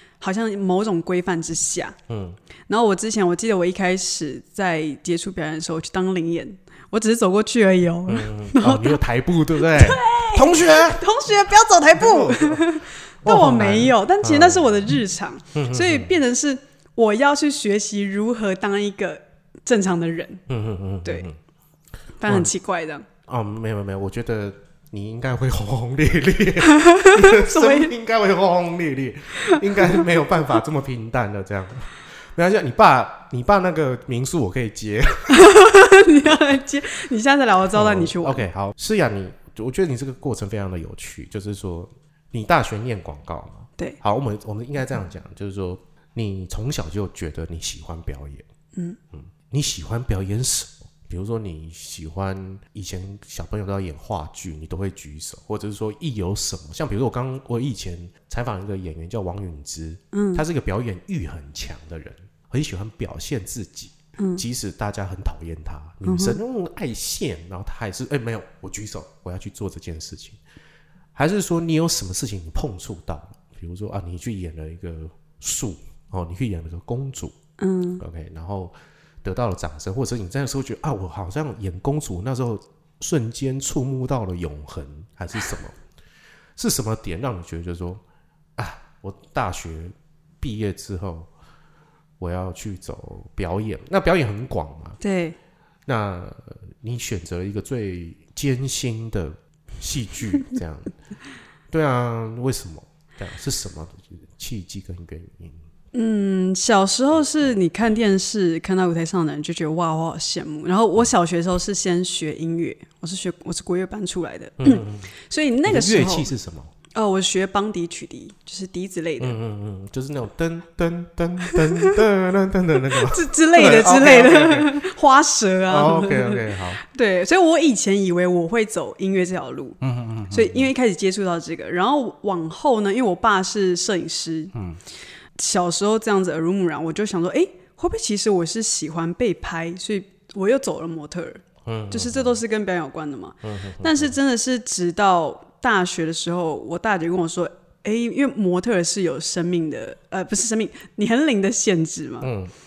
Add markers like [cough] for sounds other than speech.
好像某种规范之下。嗯，然后我之前我记得我一开始在接触表演的时候，我去当领演，我只是走过去而已哦。哦，你有台步对不对？同学， [laughs] 同学不要走台步， [laughs] 但哇我没，有，但其实那是我的日常，嗯所以变成是我要去学习如何当一个正常的人，好难嗯嗯嗯，对，但很奇怪的。哦，没有没有，我觉得你应该会轰轰烈 [laughs] 烈，所以生命应该会轰轰烈烈，应该没有办法这么平淡的这样。 [laughs] 没关系，啊你爸你爸那个民宿我可以接， [laughs] 你要来接，你下次来我招待你去玩。哦 OK，好，诗雅，你我觉得你这个过程非常的有趣，就是说你大学念广告嘛，对，好，我们我们应该这样讲，就是说你从小就觉得你喜欢表演，嗯你喜欢表演什么？比如说你喜欢以前小朋友都要演话剧，你都会举手，或者是说一有什么，像比如说我刚我以前采访一个演员叫王允之，嗯，他是一个表演欲很强的人，很喜欢表现自己。嗯，即使大家很讨厌他，女生嗯爱现，然后他还是哎、没有，我举手，我要去做这件事情。还是说你有什么事情你碰触到了？比如说啊，你去演了一个树哦，你去演了个公主，嗯，OK，然后得到了掌声，或者是你在那时候觉得啊，我好像演公主那时候瞬间触摸到了永恒，还是什么？是什么点让你觉得就是说啊，我大学毕业之后我要去走表演？那表演很广嘛，对，那呃你选择一个最艰辛的戏剧，这样，对啊，为什么？这样是什么契机跟原因？嗯，小时候是你看电视看到舞台上的人就觉得哇，我好羡慕。然后我小学的时候是先学音乐，我是学我是国乐班出来的， [clears throat] 所以那个嗯你的时乐候器是什么？哦，我学邦迪曲笛，就是笛子类的、嗯嗯嗯，就是那种噔噔噔噔噔噔噔噔那个吗之之类 [laughs] 哦的之类的、 [laughs] 花舌啊。 OK OK，好，对，所以我以前以为我会走音乐这条路，嗯嗯嗯，所以因为一开始接触到这个，然后往后呢，因为我爸是摄影师，嗯，小时候这样子耳濡目染，我就想说，哎，会不会其实我是喜欢被拍，所以我又走了模特儿，嗯，就是这都是跟表演有关的嘛，嗯，但是真的是直到大学的时候，我大姐跟我说。哎，因为模特儿是有生命的，呃，不是生命年龄的限制嘛。嗯。